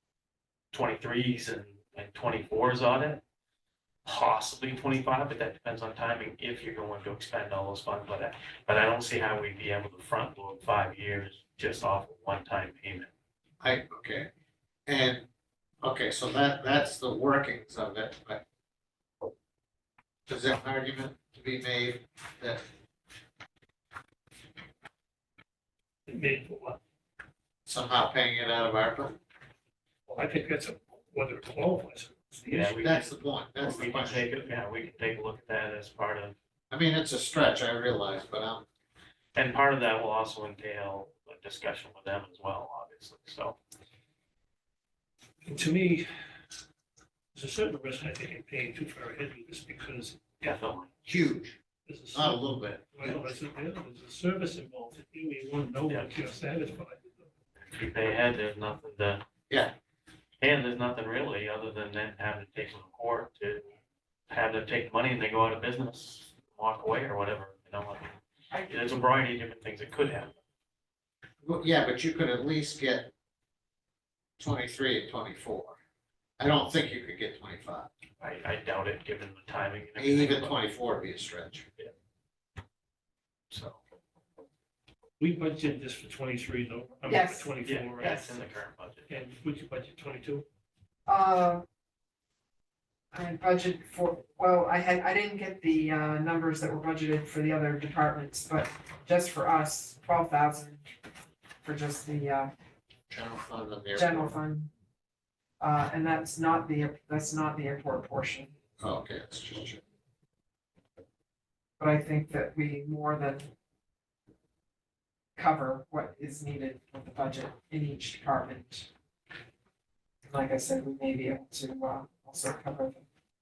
twenty-threes and, and twenty-fours on it. Possibly twenty-five, but that depends on timing, if you're going to expend all those funds, but I, but I don't see how we'd be able to front load five years just off of one-time payment. I, okay, and, okay, so that, that's the workings of it, but. Is there an argument to be made that, made for what? somehow paying it out of ARPA? Well, I think that's a- whether it qualifies. is the Yeah, issue. we That's can- the point, that's the We can question. take, it- yeah, we can take a look at that as part of, I mean, it's a stretch, I realize, but I'm, and part of that will also entail a discussion with them as well, obviously, so. And to me, there's a certain risk I think in paying too far ahead with this because Definitely. huge, there's a not a service, little bit. well, that's it, yeah, there's a service involved. that You may want to know Yeah. if you're satisfied. with it. If they had, there's nothing to. Yeah. And there's nothing really, other than them having to take them to court to have them take money and they go out of business, walk away or whatever, you know, like. There's a variety of different things that could happen. Well, yeah, but you could at least get twenty-three and twenty-four. I don't think you could get twenty-five, I, I doubt it, given the timing. and everything, even but- twenty-four would be a stretch. So, We budgeted this for twenty-three though, I mean, Yes. for twenty-four, yeah, right? that's in the current budget. And would you budget twenty-two? Uh, I had budgeted for, well, I had, I didn't get the uh numbers that were budgeted for the other departments, but just for us, twelve thousand for just the uh General fund and the general airport. fund. Uh, and that's not the, that's not the airport portion, Oh, Okay, that's just, but I think that we more than cover what is needed with the budget in each department. Like I said, we may be able to uh also cover